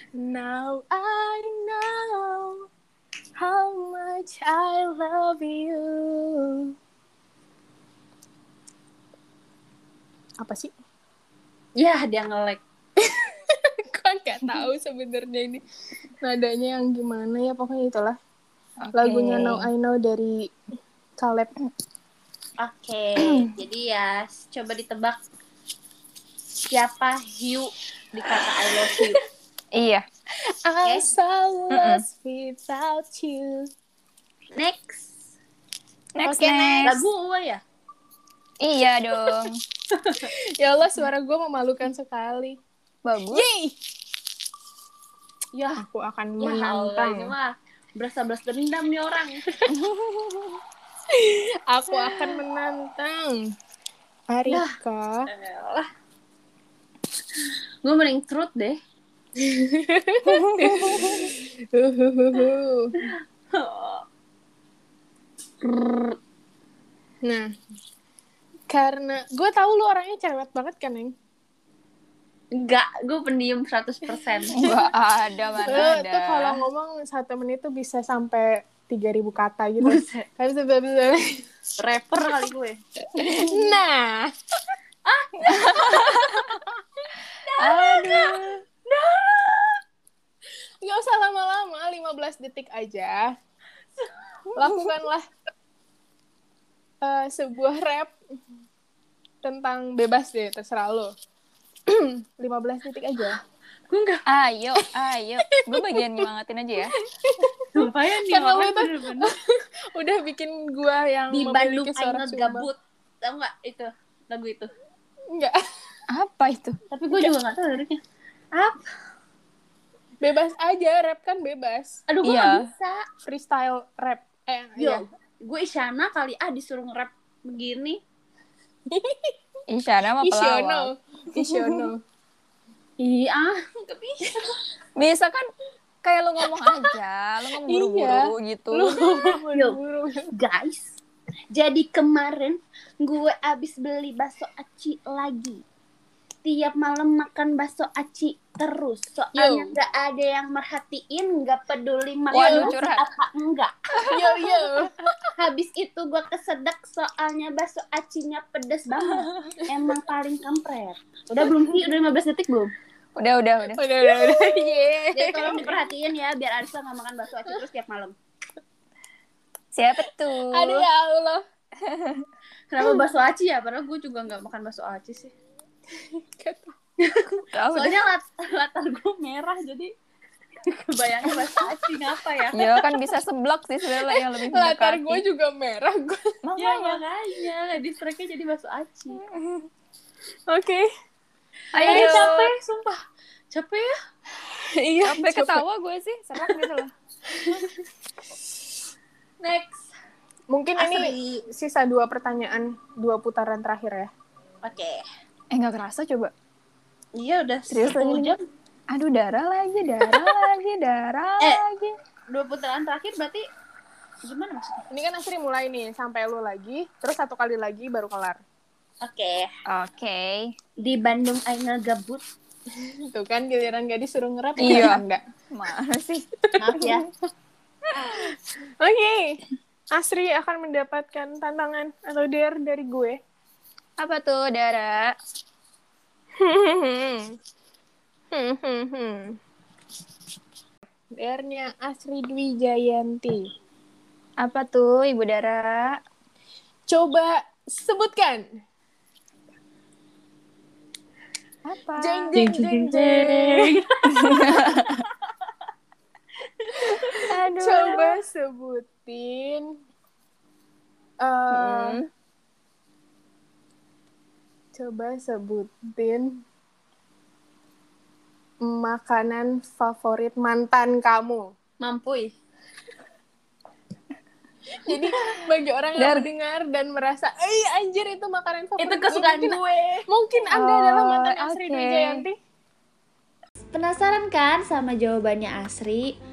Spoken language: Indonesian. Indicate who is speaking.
Speaker 1: Now I know how much I love you. Apa sih?
Speaker 2: Ya, dia nge-lag.
Speaker 1: Gue nggak tahu sebenarnya ini nadanya yang gimana ya pokoknya itulah
Speaker 3: Oke.
Speaker 1: lagunya Now I Know dari Caleb.
Speaker 2: Oke, jadi ya coba ditebak siapa Hugh di kata I love you.
Speaker 3: Iya.
Speaker 1: I'm so lost without you.
Speaker 2: Next.
Speaker 3: Next
Speaker 1: Oke,
Speaker 3: next.
Speaker 2: Lagu gue ya?
Speaker 3: Iya dong.
Speaker 1: Ya Allah suara gue memalukan sekali.
Speaker 3: Bagus.
Speaker 1: Yeay!
Speaker 2: Ya,
Speaker 1: Aku akan
Speaker 2: ya
Speaker 1: menantang.
Speaker 2: mah berasa-beras dendam nih orang.
Speaker 1: Aku akan menantang. Arika.
Speaker 2: Elah. Gue mending truth deh.
Speaker 1: nah, karena gue tahu lu orangnya cerewet banget kan, Neng?
Speaker 2: Enggak, gue pendiam 100%.
Speaker 3: Enggak ada mana
Speaker 1: Lu
Speaker 3: ada.
Speaker 1: tuh kalau ngomong satu menit tuh bisa sampai 3000 kata gitu. Tapi sebenarnya
Speaker 2: Rapper kali gue.
Speaker 1: Nah,
Speaker 3: Aduh.
Speaker 1: nggak usah lama-lama, 15 detik aja. Lakukanlah eh, sebuah rap tentang bebas deh, terserah lo. 15 detik aja.
Speaker 2: Gue enggak.
Speaker 3: Ayo, ayo. Gue bagian nyemangatin aja ya.
Speaker 2: Sumpah ya nih
Speaker 1: Karena
Speaker 2: orang
Speaker 1: tuh-
Speaker 2: bener-bener.
Speaker 1: Udah bikin gua yang
Speaker 2: Di Bandung
Speaker 1: memiliki
Speaker 2: I
Speaker 1: suara.
Speaker 2: Gabut. Tahu nggak itu lagu itu?
Speaker 1: Enggak.
Speaker 3: Apa itu?
Speaker 2: Tapi gue juga nggak tahu liriknya. Apa?
Speaker 1: Bebas aja, rap kan bebas.
Speaker 2: Aduh, gue
Speaker 3: Iya.
Speaker 2: nggak bisa.
Speaker 1: Freestyle rap. Eh,
Speaker 2: Yo,
Speaker 1: iya.
Speaker 2: gue Isyana kali ah disuruh nge-rap begini.
Speaker 3: Isyana
Speaker 1: Isyono.
Speaker 3: pelawak.
Speaker 1: Isyono.
Speaker 2: Iya, nggak bisa.
Speaker 3: Bisa kan kayak lu ngomong aja, lu ngomong buru-buru gitu.
Speaker 1: Lu
Speaker 2: Yo.
Speaker 1: buru
Speaker 2: Guys, jadi kemarin gue abis beli bakso aci lagi. Tiap malam makan bakso aci terus. Soalnya nggak ada yang merhatiin, nggak peduli makan apa enggak.
Speaker 1: Yo yo.
Speaker 2: Habis itu gue kesedek soalnya bakso acinya pedes banget. Emang paling kampret. Udah belum sih? Udah 15 detik belum?
Speaker 3: Udah, udah, udah.
Speaker 1: Udah udah udah. Ye.
Speaker 2: Jadi tolong diperhatiin ya biar Arisa nggak makan bakso aci terus tiap malam.
Speaker 3: Siapa tuh?
Speaker 1: Aduh ya Allah.
Speaker 2: Kenapa bakso aci ya? Padahal gue juga nggak makan bakso aci sih. Soalnya lat- latar gue merah jadi Kebayangnya bahasa asing apa ya?
Speaker 3: Ya kan bisa seblak sih sebenarnya yang lebih
Speaker 1: Latar
Speaker 3: mendekati.
Speaker 1: gue juga merah. Gue.
Speaker 2: Ya
Speaker 3: Makanya.
Speaker 2: makanya nggak distriknya jadi bahasa aci.
Speaker 1: Oke.
Speaker 3: Ayo,
Speaker 2: Eh, capek, sumpah. Capek ya?
Speaker 1: Iya.
Speaker 3: Sampai
Speaker 1: capek.
Speaker 3: ketawa gue sih, serak gitu loh.
Speaker 2: Next.
Speaker 1: Mungkin ini
Speaker 2: Asli.
Speaker 1: sisa dua pertanyaan, dua putaran terakhir ya.
Speaker 2: Oke.
Speaker 3: Eh nggak kerasa coba.
Speaker 2: Iya udah
Speaker 3: Serius
Speaker 2: 10
Speaker 3: lagi
Speaker 2: jam.
Speaker 3: Aduh darah lagi, darah lagi, darah
Speaker 2: Eh.
Speaker 3: lagi.
Speaker 2: Dua putaran terakhir berarti gimana maksudnya?
Speaker 1: Ini kan Asri mulai nih, sampai lu lagi, terus satu kali lagi baru kelar.
Speaker 2: Oke.
Speaker 3: Oke.
Speaker 2: Di Bandung Aina gabut.
Speaker 1: Tuh kan giliran gak disuruh ngerap
Speaker 3: Iya.
Speaker 1: enggak.
Speaker 3: Mana sih?
Speaker 2: Maaf ya.
Speaker 1: Oke. Asri akan mendapatkan tantangan atau dare dari gue.
Speaker 3: Apa tuh darah?
Speaker 1: Dare-nya Asri Dwi Jayanti.
Speaker 3: Apa tuh Ibu Dara?
Speaker 1: Coba sebutkan.
Speaker 3: Apa?
Speaker 1: Jeng jeng jeng jeng.
Speaker 3: Aduh.
Speaker 1: Coba sebutin. eh
Speaker 3: Hmm.
Speaker 1: Coba sebutin makanan favorit mantan kamu.
Speaker 2: Mampu.
Speaker 1: Jadi bagi orang yang
Speaker 3: Dar.
Speaker 1: mendengar dan merasa, eh anjir itu makanan favorit.
Speaker 2: Itu kesukaan
Speaker 1: mungkin,
Speaker 2: gue.
Speaker 1: Mungkin Anda
Speaker 3: Oh,
Speaker 1: adalah mantan Asri
Speaker 3: oke.
Speaker 1: Dwi Jayanti.
Speaker 2: Penasaran kan sama jawabannya Asri?